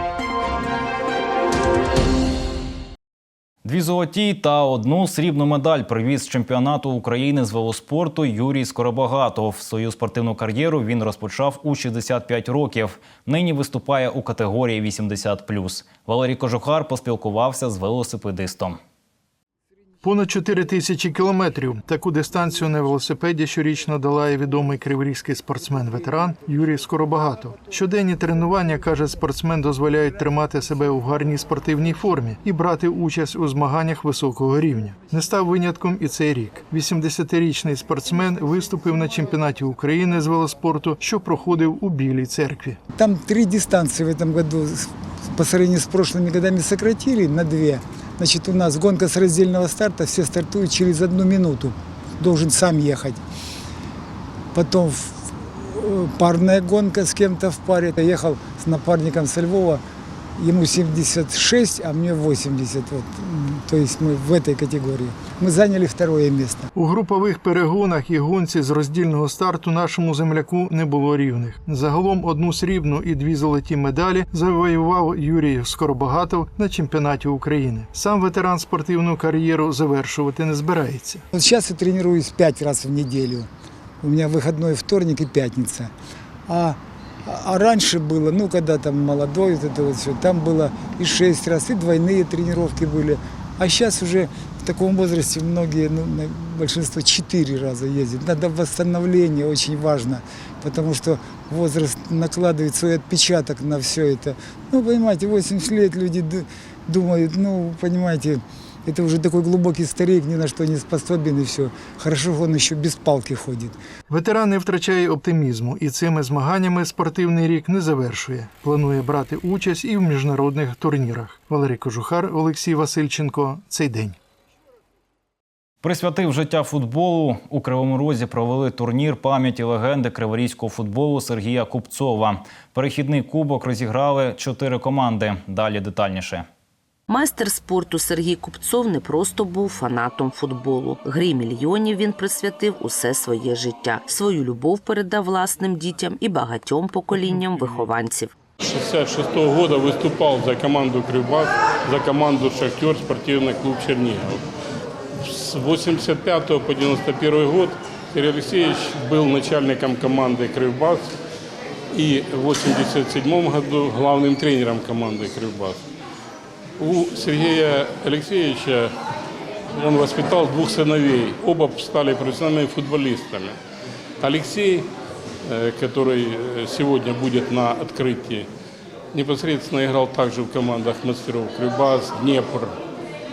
Дві золоті та одну срібну медаль привіз з чемпіонату України з велоспорту Юрій Скоробагатов. Свою спортивну кар'єру він розпочав у 65 років. Нині виступає у категорії 80+. Валерій Кожухар поспілкувався з велосипедистом. Понад 4 тисячі кілометрів. Таку дистанцію на велосипеді щорічно долає відомий криворізький спортсмен-ветеран Юрій Скоробагато. Щоденні тренування каже, спортсмен дозволяють тримати себе у гарній спортивній формі і брати участь у змаганнях високого рівня. Не став винятком і цей рік. 80-річний спортсмен виступив на чемпіонаті України з велоспорту, що проходив у Білій церкві. Там три дистанции в этом году по с прошлыми годами сократили на две. Значит, у нас гонка с раздельного старта, все стартуют через одну минуту. Должен сам ехать. Потом э, парная гонка с кем-то в паре. Я ехал с напарником со Львова, ему 76, а мне 80. Вот. То есть мы в этой категории. Ми зайняли второе місце. У групових перегонах і гонці з роздільного старту нашому земляку не було рівних. Загалом одну срібну і дві золоті медалі завоював Юрій Скоробогатов на чемпіонаті України. Сам ветеран спортивну кар'єру завершувати не збирається. От зараз я тренуюсь п'ять разів в неділю. У мене вихідний вторник і п'ятниця. А а раньше было, ну, коли там молодой, вот это вот все, там було і шість разів, і двойные тренування були. А сейчас уже в таком возрасте многие, ну, большинство четыре раза ездят. Надо восстановление, очень важно, потому что возраст накладывает свой отпечаток на все это. Ну, понимаете, 80 лет люди ду- думают, ну, понимаете, это уже такой глубокий старик, ни на что не способен и все. Хорошо, он еще без палки ходит. Ветеран не втрачає оптимізму і цими змаганнями спортивний рік не завершує. Планує брати участь і в міжнародних турнірах. Валерій Кожухар, Олексій Васильченко. Цей день. Присвятив життя футболу у Кривому Розі провели турнір пам'яті легенди криворізького футболу Сергія Купцова. Перехідний кубок розіграли чотири команди. Далі детальніше. Майстер спорту Сергій Купцов не просто був фанатом футболу. Грі мільйонів він присвятив усе своє життя. Свою любов передав власним дітям і багатьом поколінням вихованців. 66 -го года выступал за команду «Крюбак», за команду «Шахтер», спортивний клуб «Чернигов». З 85 по 91 год Сергей Олексійович був начальником команди Кривбас і в 1987 році головним тренером команди Кривбас. У Сергея Алексеевича он воспитал двух сыновей. Оба стали профессиональными футболистами. Алексей, э, который э, сегодня будет на открытии, непосредственно играл также в командах мастеров Крюбас, Днепр,